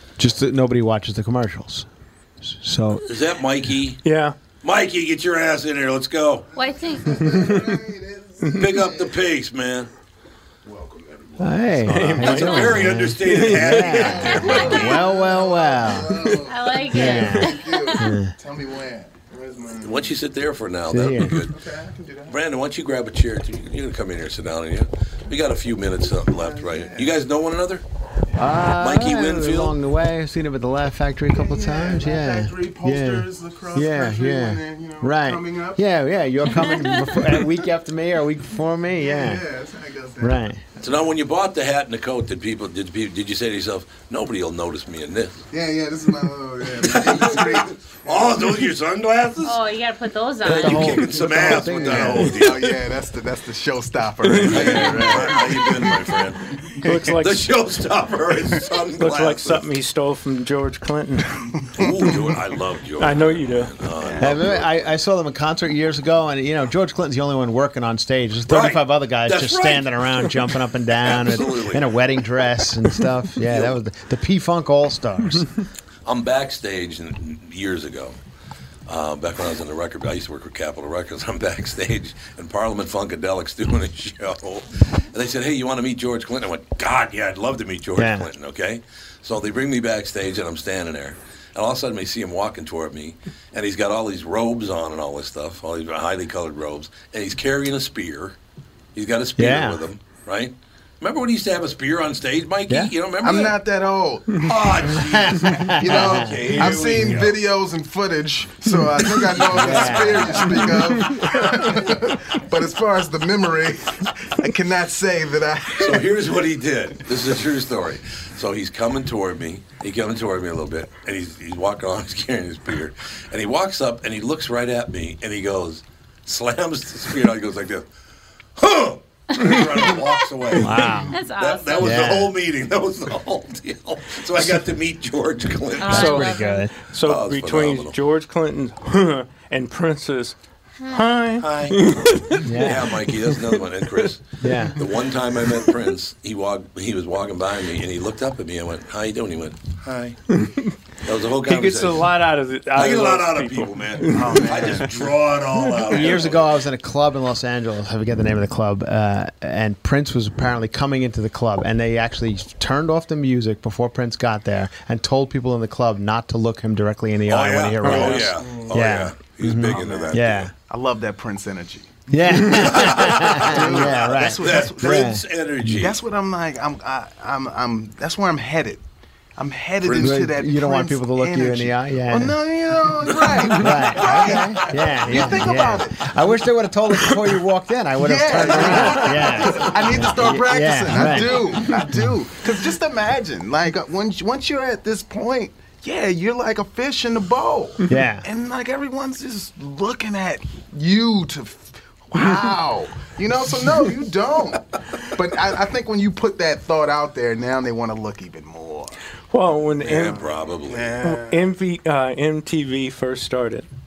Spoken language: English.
Just that nobody watches the commercials. So Is that Mikey? Yeah. Mikey, get your ass in here. Let's go. Well, I think Pick up the pace, man. hey, That's a very understated hat. uh, Yeah. well, well, well. I like Yeah. it. Oh, Tell me when. Where's my Once you sit there for now, Sit that'd be here. good. Brandon, why don't you grab a chair? Too? You're gonna come in here and sit down, and you? We got a few minutes uh, left, right? You guys know one another? Uh, Mikey Winfield. Along the way, I've seen him at the Laugh Factory a couple of times. Yeah. Factory posters across yeah, country yeah. when they're, you know, right. coming up. Yeah, yeah. You're coming before, a week after me or a week before me. Yeah. Yeah, that's how it goes down. Right. So now, when you bought the hat and the coat, did people did people, did you say to yourself, "Nobody will notice me in this"? Yeah, yeah, this is my little. Yeah, oh, those are your sunglasses? Oh, you gotta put those on. you kicking some ass with that whole deal. oh yeah, that's the that's the showstopper. Right there, How you been, my friend? Looks like the showstopper is sunglasses. Looks like something he stole from George Clinton. Ooh, dude, I love George. Uh, I know you do. I, remember- I, I saw them in concert years ago, and you know George Clinton's the only one working on stage. There's 35 other guys That's just right. standing around, jumping up and down, and, Absolutely. in a wedding dress and stuff. Yeah, that was the, the P Funk All Stars. I'm backstage n- years ago. Uh, back when I was in the record, I used to work with Capitol Records. I'm backstage, and Parliament Funkadelic's doing a show, and they said, "Hey, you want to meet George Clinton?" I went, "God, yeah, I'd love to meet George Yeah. Clinton." Okay, so they bring me backstage, and I'm standing there, and all of a sudden, they see him walking toward me, and he's got all these robes on and all this stuff, all these highly colored robes, and he's carrying a spear. He's got a spear Yeah. with him, right? Remember when he used to have a spear on stage, Mikey? Yeah. You don't remember? I'm that? Oh, not that old. jeez. you know, Okay, here I've we seen go. videos and footage, so I think I know the spirit you speak of. but as far as the memory, I cannot say that I. So here's what he did. This is a true story. So he's coming toward me. He coming toward me a little bit, and he's he's walking on. He's carrying his beard, and he walks up and he looks right at me, and he goes, slams the spear. out. He goes like this, huh? And walks away. Wow. That's That, that was Yeah. the whole meeting. That was the whole deal. So I got to meet George Clinton. good. So Oh, it's between phenomenal. George Clinton and Princess, hi. Hi. Yeah. Yeah. Mikey, that's another one. And Chris, Yeah. the one time I met Prince, he walked, he was walking by me, and he looked up at me. I went, "How you doing?" He went, "Hi." Uh, That was the whole He conversation. gets a lot out of it. Out I get of a lot those out of people, man. Oh, man. I just draw it all out. Years ago, I was in a club in Los Angeles. I forget the name of the club. Uh, and Prince was apparently coming into the club, and they actually turned off the music before Prince got there and told people in the club not to look him directly in the Oh, eye when yeah. he Oh, arrives. yeah. Oh, yeah. He's big into that. Mm-hmm. Yeah. I love that Prince energy. Yeah. yeah, right. That's what, that's, That Prince that's- energy. That's what I'm like. I'm, I, I'm, I'm. That's where I'm headed. I'm headed Prince- into that. You don't want Prince people to look you in energy. the eye? Yeah. Oh no, you know, right, Right. right. Yeah, You yeah, think yeah. about it. I wish they would have told us before you walked in. I would have turned around. Yeah. I need to start Yeah, practicing. right. I do. I do. Because just imagine, like, uh, once once you're at this point, yeah, you're like a fish in a bowl. Yeah. And like everyone's just looking at you to. f- Wow, you know, so no, you don't. But I, I think when you put that thought out there, now they want to look even more. Well, when Yeah, probably MV, uh, MTV first started,